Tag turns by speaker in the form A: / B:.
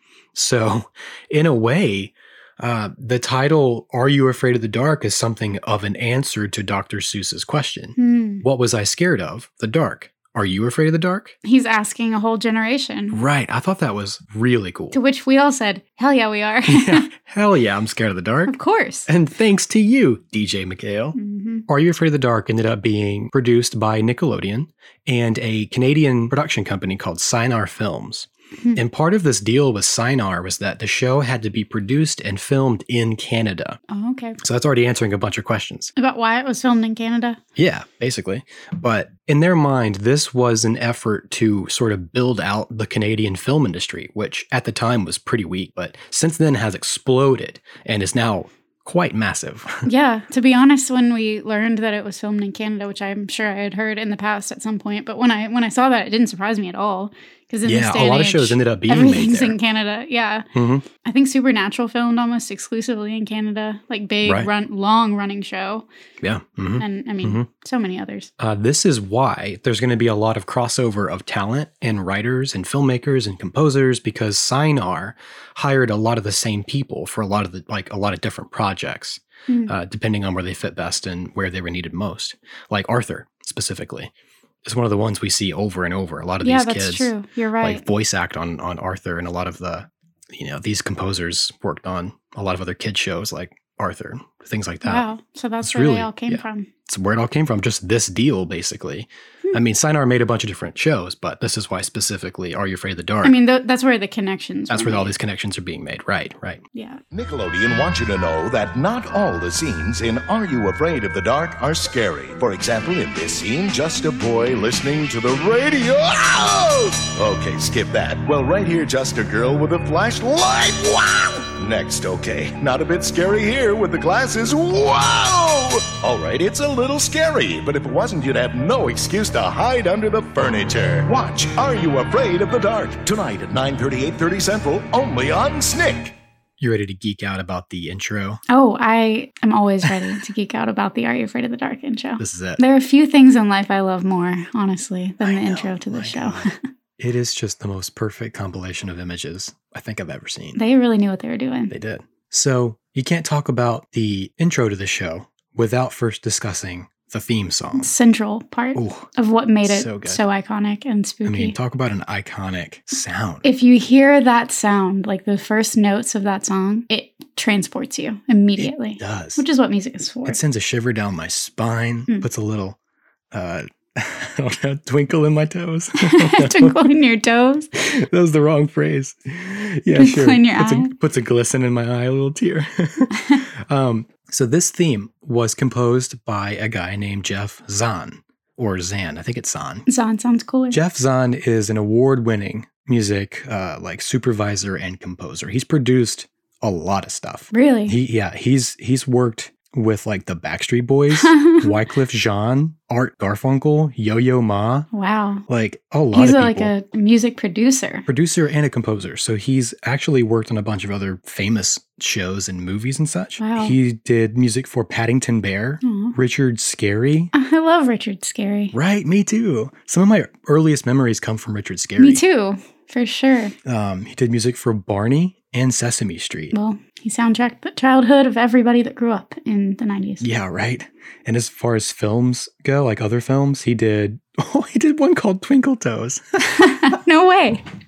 A: So in a way, uh, the title, Are You Afraid of the Dark, is something of an answer to Dr. Seuss's question.
B: Hmm.
A: What was I scared of? The dark. Are you afraid of the dark?
B: He's asking a whole generation.
A: Right. I thought that was really cool.
B: To which we all said, "Hell yeah, we are."
A: Yeah. Hell yeah, I'm scared of the dark.
B: of course.
A: And thanks to you, DJ McHale.
B: hmm
A: Are You Afraid of the Dark ended up being produced by Nickelodeon and a Canadian production company called Sinar Films.
B: Hmm.
A: And part of this deal with Sinar was that the show had to be produced and filmed in Canada.
B: Oh, okay.
A: So that's already answering a bunch of questions.
B: About why it was filmed in Canada.
A: Yeah, basically. But in their mind, this was an effort to sort of build out the Canadian film industry, which at the time was pretty weak, but since then has exploded and is now quite massive.
B: Yeah, to be honest, when we learned that it was filmed in Canada, which I'm sure I had heard in the past at some point, but when I when I saw that, it didn't surprise me at all because in
A: yeah,
B: this day
A: a lot
B: and
A: of
B: age,
A: shows ended up being made
B: everything's
A: there.
B: in Canada. Yeah,
A: Mhm.
B: I think Supernatural filmed almost exclusively in Canada, like big
A: Right.
B: run long running show,
A: Yeah. mhm.
B: and I mean
A: Mhm.
B: so many others.
A: Uh, this is why there's going to be a lot of crossover of talent and writers and filmmakers and composers because Sinar hired a lot of the same people for a lot of the like a lot of different projects,
B: Hmm.
A: uh, depending on where they fit best and where they were needed most. Like Arthur specifically is one of the ones we see over and over. A lot of
B: Yeah,
A: these
B: that's
A: kids
B: true. You're right.
A: like voice act on on Arthur, and a lot of the you know these composers worked on a lot of other kid shows like Arthur, things like that
B: wow, so that's
A: it's
B: where
A: really-
B: they all came
A: yeah.
B: from.
A: it's where it all came from, just this deal, basically.
B: Hmm.
A: I mean, Sinar made a bunch of different shows, but this is why specifically Are You Afraid of the Dark?
B: I mean, th- that's where the connections.
A: that's
B: were
A: where all
B: made.
A: these connections are being made. Right, right.
B: Yeah.
C: Nickelodeon wants you to know that not all the scenes in Are You Afraid of the Dark are scary. For example, in this scene, just a boy listening to the radio. Ow! Okay, skip that. Well, right here, just a girl with a flashlight. Wow! Next, okay. Not a bit scary here with the glasses. Wow! All right, it's a little scary, but if it wasn't, you'd have no excuse to hide under the furniture. Watch Are You Afraid of the Dark? Tonight at 9:30, 8:30 Central, only on Snick.
A: You ready to geek out about the intro?
B: Oh, I am always ready to geek out about the Are You Afraid of the Dark intro.
A: This is it.
B: There are few things in life I love more, honestly, than the intro to the show.
A: It is just the most perfect compilation of images I think I've ever seen.
B: they really knew what they were doing.
A: They did. So you can't talk about the intro to the show without first discussing the theme song.
B: Central part
A: Ooh,
B: of what made it
A: So
B: so,
A: good.
B: iconic and
A: I
B: spooky.
A: mean, talk about an iconic sound.
B: if you hear that sound, like the first notes of that song, it transports you immediately,
A: It does.
B: which is what music is for.
A: It sends a shiver down my spine,
B: Mm.
A: puts a little uh I don't know, twinkle in my toes.
B: Twinkle in your toes.
A: that was the wrong phrase. Yeah,
B: Twinkle
A: sure.
B: in your
A: puts,
B: eye.
A: A, puts a glisten in my eye, a little tear. um, so this theme was composed by a guy named Jeff Zahn or Zan. I think it's Zahn.
B: Zahn sounds cooler.
A: Jeff Zahn is an award-winning music uh, like supervisor and composer. He's produced a lot of stuff.
B: really?
A: He yeah, he's he's worked with like the Backstreet Boys, Wycliffe Jean, Art Garfunkel, Yo Yo Ma,
B: wow.
A: like a lot
B: He's
A: of
B: a,
A: people.
B: like a music producer.
A: producer and a composer. So he's actually worked on a bunch of other famous shows and movies and such.
B: Wow.
A: He did music for Paddington Bear,
B: Aw.
A: Richard Scarey.
B: I love Richard Scary.
A: Right, me too. Some of my earliest memories come from Richard Scarey.
B: Me too, for sure.
A: Um, he did music for Barney and Sesame Street.
B: Well, he soundtracked the childhood of everybody that grew up in the 90s.
A: Yeah, right. And as far as films go, like other films, he did. Oh, he did one called Twinkle Toes.
B: no way.